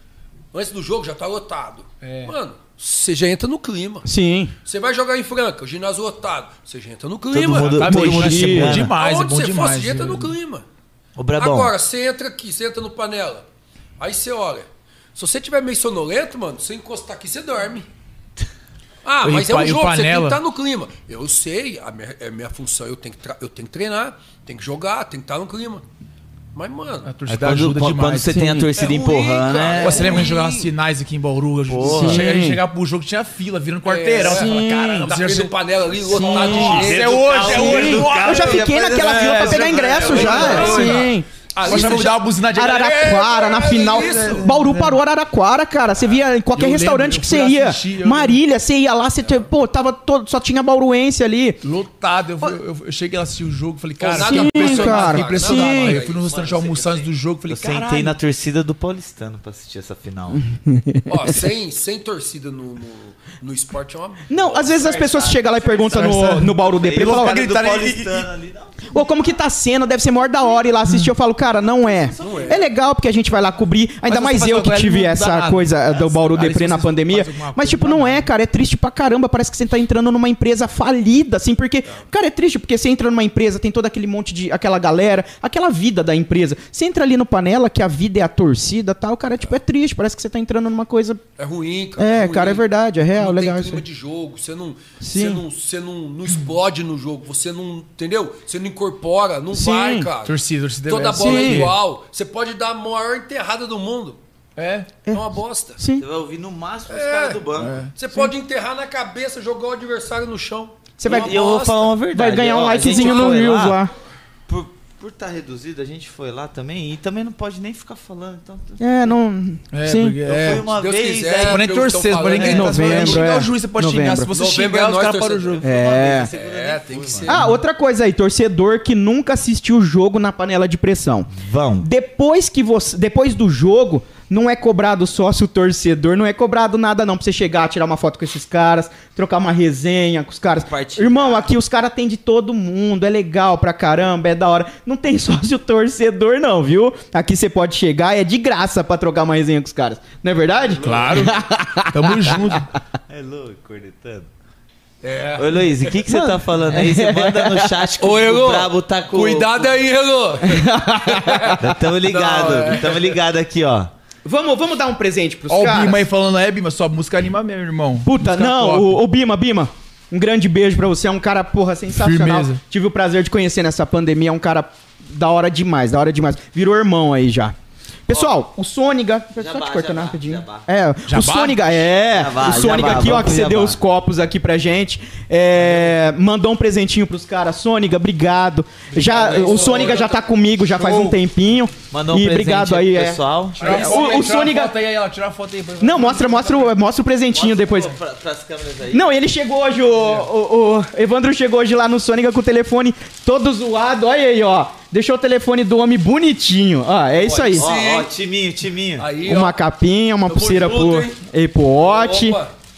Antes do jogo já tá lotado. É. Mano, você já entra no clima. Sim. Você vai jogar em Franca, o ginásio lotado. Você já entra no clima. mundo- Tá bem, Mogi, né? Isso é bom mano. demais, é Aonde bom você for, demais. você já entra no clima. Ô, Tá Brabão. Agora, você entra aqui, você entra no panela. Aí você olha. Se você tiver meio sonolento, mano, você encostar aqui, você dorme. Ah, E mas é pa- um e o jogo, você tem que Panela? estar no clima. Eu sei, a minha, é minha função, eu tenho, que tra- eu tenho que treinar, tenho que jogar, tenho que estar no clima. Mas, mano, A Aí É, torcida quando, ajuda quando demais. você tem a torcida É ruim, empurrando, cara. né? Pô, você lembra ruim. de jogar assim? umas finais aqui em Bauru? A Porra. gente chega- a gente Sim. chegava pro jogo, tinha fila, virando quarteirão. Você fala, caramba, É. tá você frente já- do panela ali, lotado Nossa, de é gente. hoje, é hoje. Sim. Nossa, Eu já fiquei depois naquela é, fila pra já né? pegar vai, ingresso é, já. é, Sim. Ali você me dá uma buzinadinha. Araraquara, na Ei, final. isso. Bauru parou Araraquara, cara. Você via em qualquer é Eu restaurante lembro, que eu você fui ia. assistir, eu Marília, você ia lá, você. te- Pô, tava todo. Só tinha bauruense ali. Lotado. Eu, fui- eu, eu cheguei lá assistir o jogo, falei, cara, Sim, fiquei impressionado. cara. fiquei impressionado. Sim. Aí eu fui no restaurante Mano, almoçar você- antes do jogo, falei, Eu cara. sentei na torcida do Paulistano pra assistir essa final. Uhum. Ó, sem, sem torcida no, no, no esporte é uma. Não, às vezes as pessoas chegam lá e perguntam no, no Bauru Depre. Os falam, caras do gritar, né? Paulistano ali, não. Ou como que tá a cena, deve ser maior da hora ir lá assistir. Eu falo, cara, não é. É legal porque a gente vai lá cobrir, ainda Mas mais você eu faz que uma tive coisa, não dá essa nada. coisa eh, do Bauru cara, Depre se na você pandemia. faz alguma Mas, coisa, tipo, não não dá é, cara. É triste pra caramba. Parece que você tá entrando numa empresa falida, assim, porque, cara, é triste porque você entra numa empresa, tem todo aquele monte de. aquela galera, aquela vida da empresa. Você entra ali no panela, que a vida é a torcida tal, cara, tipo, é triste. Parece que você tá entrando numa coisa. É ruim, cara. É, ruim. cara, é verdade, é real, não legal tem isso. clima aí. de jogo, você não, Sim. você não, você não, não explode no jogo, você não, entendeu? Você não incorpora, não Sim. vai, cara. Torcida, torcida Toda é- bola é Sim. igual. Você pode dar a maior enterrada do mundo. É. É, uma bosta. Sim. Você vai ouvir no máximo os É. caras do banco. Você pode enterrar na cabeça, jogar o adversário no chão. Você vai- É uma E eu vou bosta. falar uma verdade. Vai ganhar um ó, a gente likezinho no foi Reels lá. Por estar reduzido, a gente foi lá também e também não pode nem ficar falando. Então, É, não. É, Sim. porque eu é. fui uma se Deus vez, quiser, aí Podem porque eu tô torcer, falando, podem é. gritar. se podem Novembro, xingar é. o juiz, você pode xingar. Se você Novembro xingar, é os nós, caras param o torcedor. jogo. É. É, tem que ser. Ah, outra coisa aí, torcedor que nunca assistiu o jogo na panela de pressão. Vão. Depois que você, depois do jogo, não é cobrado sócio torcedor, não é cobrado nada não pra você chegar, tirar uma foto com esses caras, trocar uma resenha com os caras. Compartilhar. Irmão, aqui os caras tem de todo mundo, é legal pra caramba, é da hora. Não tem sócio torcedor não, viu? Aqui você pode chegar, é de graça pra trocar uma resenha com os caras. Não é verdade? Claro. Tamo junto. É louco, cornetando. É. Ô Luiz, o que, que você tá falando aí? Você manda no chat que Ô, o Elô, Brabo tá com. cuidado aí, Elô. Tamo ligado, Não, é. tamo ligado aqui, ó. Vamos, vamos dar um presente pros Ó o caras. Bima aí falando, é, Bima, sua música anima mesmo, irmão. Puta, Música não, top. o, o Bima, Bima. Um grande beijo pra você, é um cara, porra, sensacional. Firmeza. Tive o prazer de conhecer nessa pandemia, é um cara da hora demais, da hora demais. Virou irmão aí já. Pessoal, o Sônica. Só Jabá, te cortando jabá, rapidinho. jabá. É, Jabá? o Sônica, é. Jabá, o Sônica jabá, aqui, ó, vamos que pro você deu jabá. os copos aqui pra gente. É, mandou um presentinho pros caras. Sônica, obrigado. Já, o Sônica já tá comigo já faz um tempinho. Mandou um e presente obrigado aí, pro é. pessoal. Tira uma O- foto o aí, tira uma Sonic- foto aí, ó, tira uma foto aí. pra- Não, mostra, mostra, o- mostra o presentinho depois. Pra, pras câmeras aí. Não, ele chegou hoje, o, o- o Evandro chegou hoje lá no Sônica com o telefone todo zoado. Olha aí, ó. Deixou o telefone do homem bonitinho. Ó, é isso aí. Ó, ó, timinho, timinho. Aí, Uma ó. capinha, uma Tamo pulseira junto, pro, hein? e pro Ote. Opa.